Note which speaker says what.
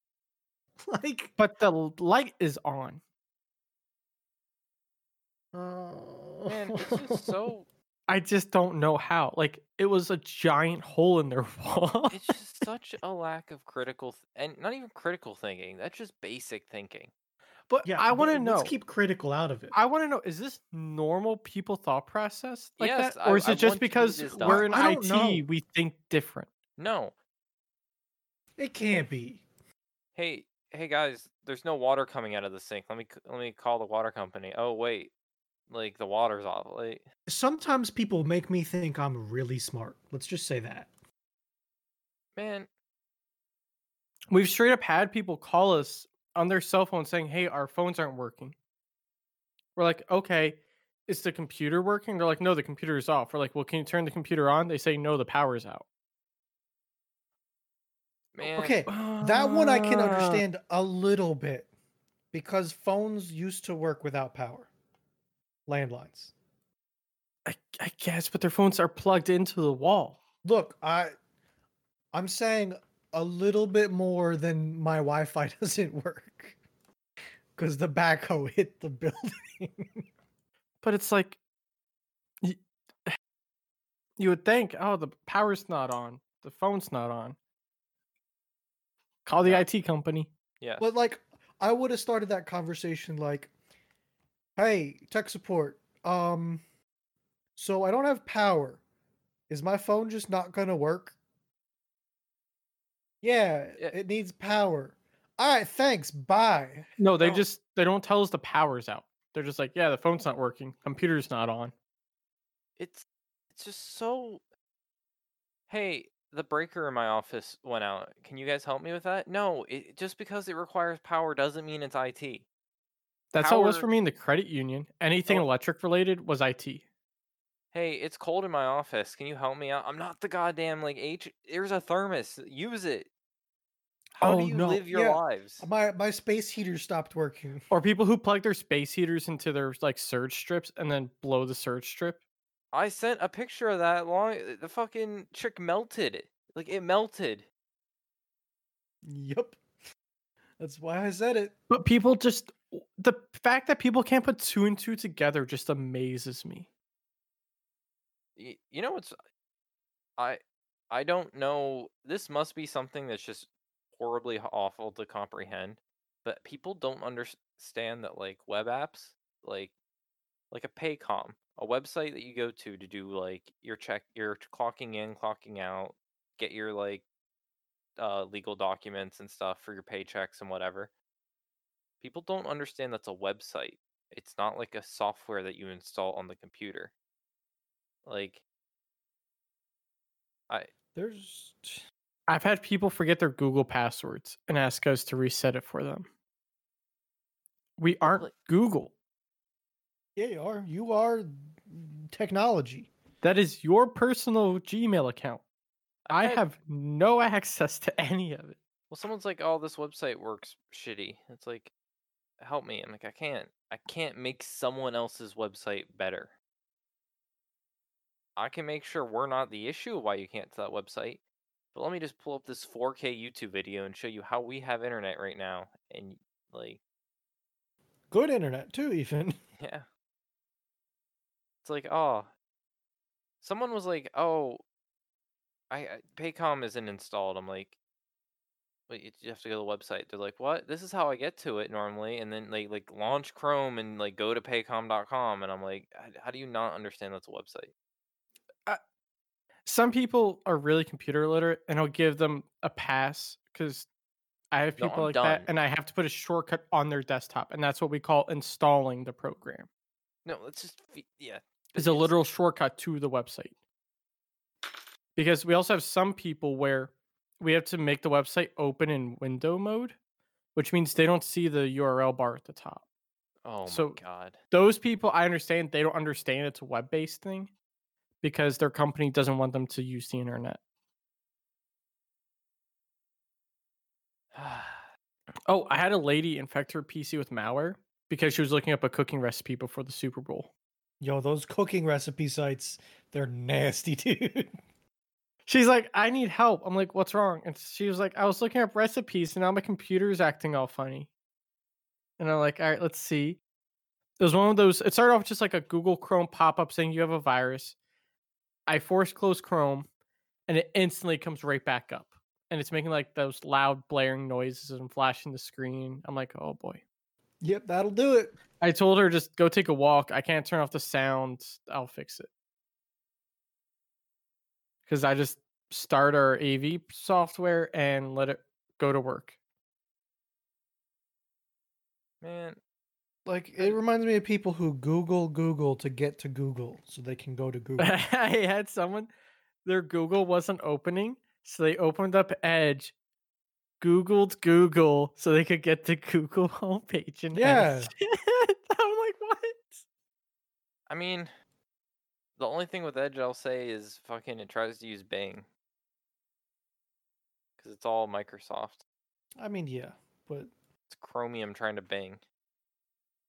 Speaker 1: Like,
Speaker 2: But the l- light is on.
Speaker 1: oh.
Speaker 3: man, it's just so.
Speaker 2: I just don't know how. Like it was a giant hole in their wall.
Speaker 3: It's just such a lack of critical th- and not even critical thinking. That's just basic thinking.
Speaker 2: But
Speaker 1: yeah.
Speaker 2: I
Speaker 1: but
Speaker 2: want to know.
Speaker 1: Let's keep critical out of it.
Speaker 2: I want to know: is this normal people thought process like
Speaker 3: Yes,
Speaker 2: that, or
Speaker 3: I-
Speaker 2: is
Speaker 3: I
Speaker 2: it just
Speaker 3: want to be
Speaker 2: because
Speaker 3: this
Speaker 2: we're
Speaker 3: dumb.
Speaker 2: in
Speaker 1: I
Speaker 2: IT,
Speaker 1: don't know.
Speaker 2: we think different?
Speaker 3: No,
Speaker 1: it can't be.
Speaker 3: hey hey guys there's no water coming out of the sink let me c- let me call the water company oh wait like the water's off like
Speaker 1: Sometimes people make me think I'm really smart. Let's just say that.
Speaker 3: man
Speaker 2: We've straight up had people call us on their cell phone saying, "Hey, our phones aren't working." We're like, "Okay, is the computer working?" They're like, "No, the computer is off." We're like, "Well, can you turn the computer on?" They say, "No, the power's out."
Speaker 3: man
Speaker 1: Okay, that one I
Speaker 2: Ah.
Speaker 3: Uh.
Speaker 1: can understand a little bit because phones used to work without power, landlines.
Speaker 2: I, I guess, but their phones are plugged into the wall.
Speaker 1: Look, I, I'm saying a little bit more than my Wi-Fi doesn't work because the backhoe hit the building.
Speaker 2: But it's like y- eh, you would think, oh, the power's not on, the phone's not on. Call the
Speaker 3: Yeah.
Speaker 2: IT company.
Speaker 3: yeah
Speaker 1: But like, I would have started that conversation like, "Hey, tech support. Um, so I don't have power. Is my phone just not gonna work? Yeah,
Speaker 3: Yeah.
Speaker 1: it needs power. All right, thanks. Bye.
Speaker 2: No, they
Speaker 3: No.
Speaker 2: just they don't tell us the power's out. They're just like, yeah, the phone's not working, computer's not on.
Speaker 3: It's it's just so. Hey, the breaker in my office went out. Can you guys help me with that? No, it, just because it requires power doesn't mean it's IT.
Speaker 2: That's how it was
Speaker 3: Power-
Speaker 2: for me in the credit union. Anything
Speaker 3: Oh.
Speaker 2: electric related was IT.
Speaker 3: Hey, it's cold in my office. Can you help me out? I'm not the goddamn like H. There's a thermos. Use it. How
Speaker 2: Oh,
Speaker 3: do you
Speaker 2: no.
Speaker 3: live your
Speaker 1: Yeah.
Speaker 3: lives?
Speaker 1: My my space heater stopped working.
Speaker 2: Or people who plug their space heaters into their like surge strips and then blow the surge strip.
Speaker 3: I sent a picture of that long. The fucking chick melted. Like it melted.
Speaker 1: Yep. That's why I said it.
Speaker 2: But people just the fact that people can't put two and two together just amazes me.
Speaker 3: Y- You know what's? I I don't know. This must be something that's just horribly h- awful to comprehend. But people don't understand that like web apps, like like a Paycom, a website that you go to to do like your check, your clocking in, clocking out, get your like uh, legal documents and stuff for your paychecks and whatever. People don't understand that's a website. It's not like a software that you install on the computer. Like
Speaker 1: There's
Speaker 2: I've had people forget their Google passwords and ask us to reset it for them. We aren't
Speaker 3: like-
Speaker 2: Google.
Speaker 1: yeah, you are. You are technology.
Speaker 2: That is your personal Gmail account. I
Speaker 3: had-
Speaker 2: have no access to any of it.
Speaker 3: well someone's like oh this website works shitty it's like help me i'm like i can't i can't make someone else's website better i can make sure we're not the issue of why you can't to that website but let me just pull up this 4k youtube video and show you how we have internet right now and like
Speaker 1: Good internet too, even.
Speaker 3: yeah. It's like, oh. Someone was like, oh, I, I Paycom isn't installed. I'm like, wait, you- you have to go to the website. They're like, what? This is how I get to it normally. And then they like launch Chrome and like go to paycom.com. And I'm like, "H- how do you not understand that's a website?
Speaker 2: Some people are really computer illiterate, and I'll give them a pass because I have
Speaker 3: No,
Speaker 2: people
Speaker 3: I'm
Speaker 2: like
Speaker 3: done.
Speaker 2: that, and I have to put a shortcut on their desktop, and that's what we call installing the program.
Speaker 3: No, it's just, fe- yeah.
Speaker 2: It's a
Speaker 3: it's-
Speaker 2: literal shortcut to the website. Because we also have some people where we have to make the website open in window mode, which means they don't see the URL bar at the top.
Speaker 3: Oh
Speaker 2: so-
Speaker 3: my God.
Speaker 2: those people I understand they don't understand it's a web based thing because their company doesn't want them to use the internet. Oh, I had a lady infect her PC with malware because she was looking up a cooking recipe before the Super Bowl.
Speaker 1: Yo, those cooking recipe sites, they're nasty, dude.
Speaker 2: She's like, I need help. I'm like, what's wrong? And she was like, I was looking up recipes and now my computer's acting all funny. And I'm like, all right, let's see. It was one of those, it started off just like a Google Chrome pop up saying you have a virus. I force close Chrome and it instantly comes right back up. And it's making like those loud blaring noises and flashing the screen. I'm like, oh boy.
Speaker 1: Yep, that'll do it.
Speaker 2: I told her just go take a walk. I can't turn off the sound. I'll fix it. Cuz I just start our AV software and let it go to work.
Speaker 3: Man,
Speaker 1: Like it reminds me of people who Google Google to get to Google so they can go to Google.
Speaker 2: I had someone their Google wasn't opening, so they opened up Edge, Googled Google so they could get to Google homepage and
Speaker 1: Yeah.
Speaker 2: I'm like, "What?"
Speaker 3: I mean, the only thing with Edge I'll say is fucking it tries to use Bing. Because it's all Microsoft.
Speaker 1: I mean, yeah, but
Speaker 3: It's Chromium trying to Bing.